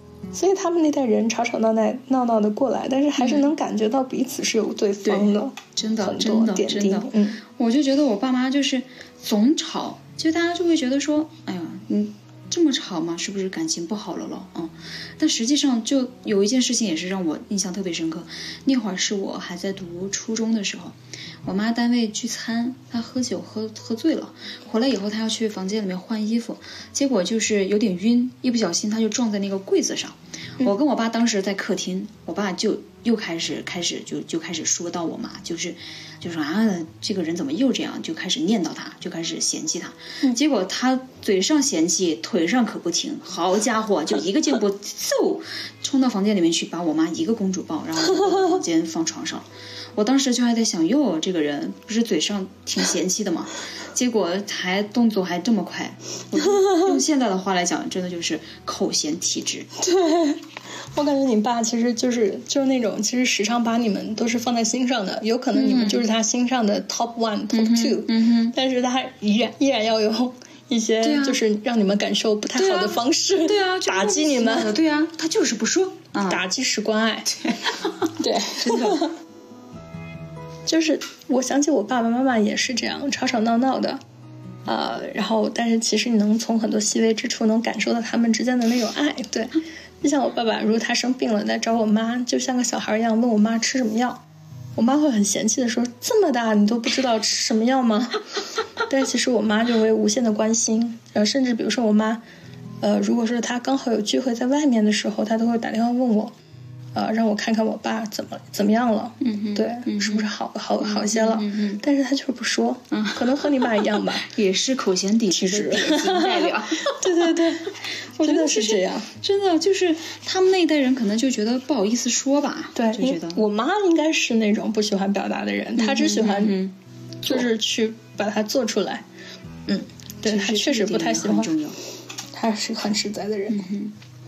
所以他们那代人吵吵闹闹闹闹的过来，但是还是能感觉到彼此是有嗯对方的，真的很真多的点真滴的，嗯，我就觉得我爸妈就是总吵，就大家就会觉得说，哎呀，你这么吵嘛，是不是感情不好了咯？嗯，但实际上就有一件事情也是让我印象特别深刻，那会儿是我还在读初中的时候，我妈单位聚餐，她喝酒喝喝醉了，回来以后她要去房间里面换衣服，结果就是有点晕，一不小心她就撞在那个柜子上。我跟我爸当时在客厅，我爸就又开始开始就就开始说到我妈，就是就说啊这个人怎么又这样，就开始念叨她，就开始嫌弃她。结果她嘴上嫌弃，腿上可不停，好家伙，就一个箭步嗖冲到房间里面去，把我妈一个公主抱，然后从房间放床上了。我当时就还在想，哟，这个人不是嘴上挺嫌弃的嘛，结果还动作还这么快，我用现在的话来讲，真的就是口嫌体直。我感觉你爸其实就是就是那种其实时常把你们都是放在心上的，有可能你们就是他心上的 top one、top two，、嗯哼，但是他依然依然要有一些对啊就是让你们感受不太好对啊的方式，对啊，就是打击你莫名其妙的们，对啊，他就是不说啊，打击是关爱，嗯 对。真的，就是我想起我爸爸妈妈也是这样吵吵闹闹的，呃，然后但是其实你能从很多细微之处能感受到他们之间的那种爱，对。就像我爸爸，如果他生病了来找我妈，就像个小孩一样问我妈吃什么药，我妈会很嫌弃的说：“这么大你都不知道吃什么药吗？” 但其实我妈就会无限的关心，呃，甚至比如说我妈，呃，如果说她刚好有聚会在外面的时候，她都会打电话问我，呃，让我看看我爸怎么怎么样了，嗯哼，对，是不是好好好些了？嗯哼嗯但是他就是不说，可能和你爸一样 吧。也是口嫌体直的典型代表。 对对对，我觉真得的是这样。真的就是他们那一代人可能就觉得不好意思说吧，对，就因觉为得我妈应该是那种不喜欢表达的人，她只喜欢嗯，就是去把它做出来。嗯，对，她确实不太喜欢很，重要。她是很实在的人。嗯